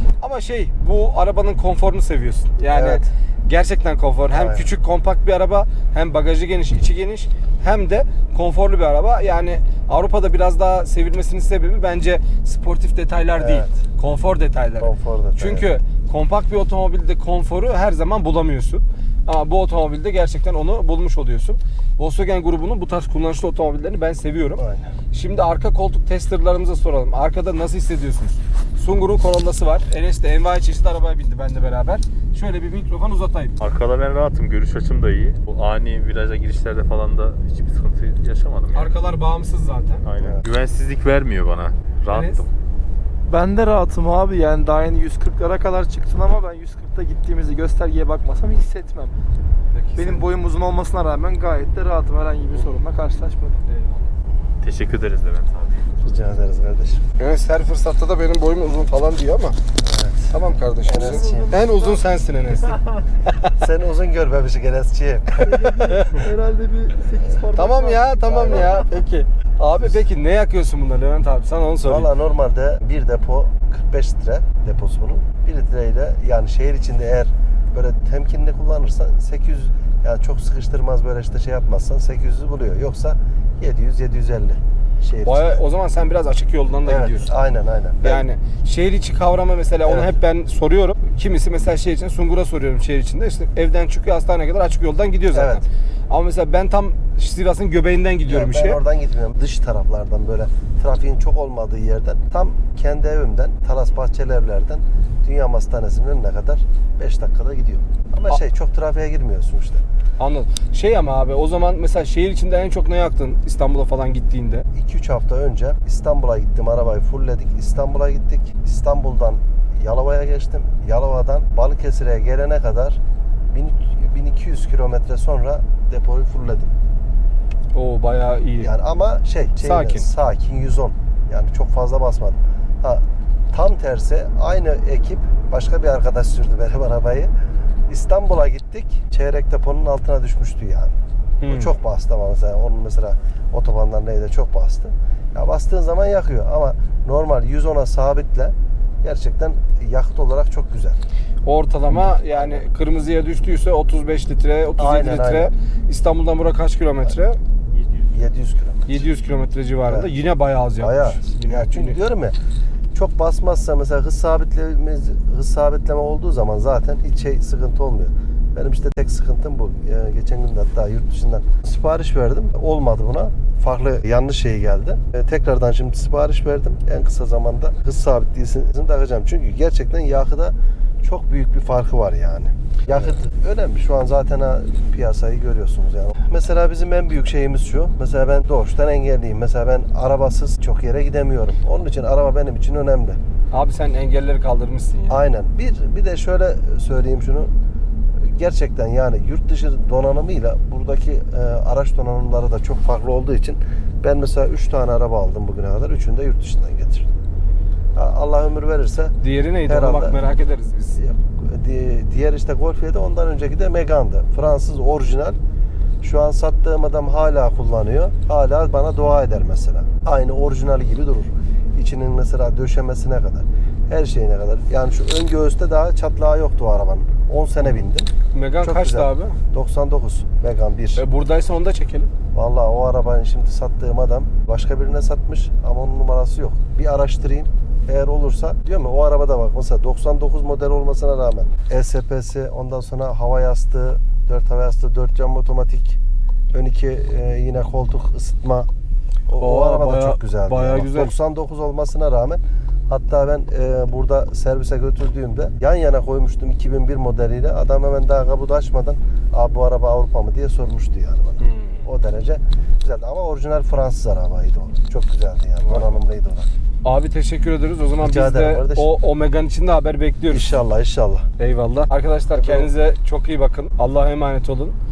Ama şey bu arabanın konforunu seviyorsun. Yani Evet. gerçekten konfor. Hem Aynen. küçük kompakt bir araba, hem bagajı geniş, içi geniş, hem de konforlu bir araba. Yani Avrupa'da biraz daha sevilmesinin sebebi bence sportif detaylar değil, Evet. konfor detayları. Konfor detayı. Çünkü kompakt bir otomobilde konforu her zaman bulamıyorsun. Ama bu otomobilde gerçekten onu bulmuş oluyorsun. Volkswagen grubunun bu tarz kullanışlı otomobillerini ben seviyorum. Aynen. Şimdi arka koltuk testerlarımıza soralım. Arkada nasıl hissediyorsunuz? Sunguru'nun Corolla'sı var. Enes de envai çeşit arabaya bindi benimle beraber. Şöyle bir mikrofon uzatayım. Arkada ben rahatım. Görüş açım da iyi. Bu ani viraja girişlerde falan da hiçbir sıkıntı yaşamadım. Yani. Arkalar bağımsız zaten. Aynen. Güvensizlik vermiyor bana. Rahattım. Ben de rahatım abi yani daha yeni 140'lara kadar çıktın ama ben 140'ta gittiğimizi göstergeye bakmasam hissetmem. Peki, Benim sen- boyum uzun olmasına rağmen gayet de rahatım. Herhangi bir sorunla karşılaşmadım. Eyvallah. Teşekkür ederiz Levent abi. Rica ederiz kardeşim. Enes her fırsatta da benim boyum uzun falan diyor ama. Evet. Tamam kardeşim. Enes'ciğim. En uzun sensin Enes. Sen uzun görmemişsin Enes'ciğim. Herhalde bir 8 parmak tamam ya tamam ya. Peki. Abi peki ne yakıyorsun bunda Levent abi? Sana onu sorayım. Valla normalde bir depo 45 litre deposu bunun. 1 litreyle yani şehir içinde eğer böyle temkinli kullanırsan 800 yani çok sıkıştırmaz böyle işte şey yapmazsan 800'ü buluyor. Yoksa 700 750. şehir Baya, içinde. o zaman sen biraz açık yoldan da Evet, gidiyorsun. aynen aynen. Ben- Yani şehir içi kavrama mesela onu Evet. hep ben soruyorum. Kimisi mesela şehir içinde Sungur'a soruyorum şehir içinde. İşte evden çıkıyor hastaneye kadar açık yoldan gidiyor zaten. Evet. Ama mesela ben tam Sivas'ın göbeğinden gidiyorum Ya işe. Ben oradan gitmiyorum. Dış taraflardan böyle trafiğin çok olmadığı yerden tam kendi evimden Talas Bahçeli Evler'den Dünya Hastanesi'nin önüne kadar 5 dakikada gidiyorum. Ama A- şey çok trafiğe girmiyorsun işte. Anladım. Şey ama abi o zaman mesela şehir içinde en çok ne yaktın İstanbul'a falan gittiğinde? 2-3 hafta önce İstanbul'a gittim. Arabayı fullledik. İstanbul'a gittik. İstanbul'dan Yalova'ya geçtim. Yalova'dan Balıkesir'e gelene kadar 1000 1200 kilometre sonra depoyu fullledim. Oo bayağı iyi. Yani ama şey, şeyde, Sakin. sakin 110. Yani çok fazla basmadım. Ha tam tersi aynı ekip başka bir arkadaş sürdü benim arabayı. İstanbul'a gittik. Çeyrek deponun altına düşmüştü yani. Hmm. O çok bastı ama mesela onun mesela otobandan neydi çok bastı. Ya bastığın zaman yakıyor ama normal 110'a sabitle gerçekten yakıt olarak çok güzel. Ortalama yani kırmızıya düştüyse 35 litre, 37 Aynen, litre. aynen. İstanbul'dan buraya kaç kilometre? 700 kilometre. 700 kilometre civarında. Evet. Yine bayağı az yapmış. Bayağı. Yine, Ya çünkü yine- diyorum ya çok basmazsa mesela hız sabitleme hız sabitleme olduğu zaman zaten hiç şey sıkıntı olmuyor. Benim işte tek sıkıntım bu. Ee, geçen gün de hatta yurt dışından sipariş verdim. Olmadı buna. Farklı yanlış şey geldi. Ee, tekrardan şimdi sipariş verdim. En kısa zamanda hız sabitliğini takacağım. Çünkü gerçekten yakıda çok büyük bir farkı var yani. Yakıt önemli. Şu an zaten piyasayı görüyorsunuz yani. Mesela bizim en büyük şeyimiz şu. Mesela ben doğuştan engelliyim. Mesela ben arabasız çok yere gidemiyorum. Onun için araba benim için önemli. Abi sen engelleri kaldırmışsın ya. Aynen. Bir bir de şöyle söyleyeyim şunu. Gerçekten yani yurt dışı donanımıyla buradaki e, araç donanımları da çok farklı olduğu için ben mesela 3 tane araba aldım bugüne kadar. Üçünü de yurt dışından getirdim. Allah ömür verirse Diğeri neydi? Herhalde. bak merak ederiz biz. Di- diğer işte Golf 7 ondan önceki de Megane'dı. Fransız orijinal. Şu an sattığım adam hala kullanıyor. Hala bana dua eder mesela. Aynı orijinali gibi durur. İçinin mesela döşemesine kadar. Her şeyine kadar. Yani şu ön göğüste daha çatlağı yoktu o arabanın. 10 sene bindim. Megan Çok kaçtı güzel. abi? 99 Megane 1. E, buradaysa onu da çekelim. Vallahi o arabayı şimdi sattığım adam başka birine satmış ama onun numarası yok. Bir araştırayım. Eğer olursa diyor mu o arabada bak mesela 99 model olmasına rağmen ESP'si ondan sonra hava yastığı 4 hava yastığı 4 cam otomatik ön iki e, yine koltuk ısıtma o, o Oo, araba da çok güzeldi. bayağı ya. güzel. 99 olmasına rağmen hatta ben e, burada servise götürdüğümde yan yana koymuştum 2001 modeliyle adam hemen daha kabuğu açmadan abi bu araba Avrupa mı diye sormuştu yani bana. Hmm. O derece güzeldi ama orijinal Fransız arabaydı o. Çok güzeldi yani. Donanımlıydı o da. Abi teşekkür ederiz. O zaman Rica biz ederim de kardeşim. o Omega'nın içinde haber bekliyoruz. İnşallah inşallah. Eyvallah. Arkadaşlar kendinize çok iyi bakın. Allah'a emanet olun.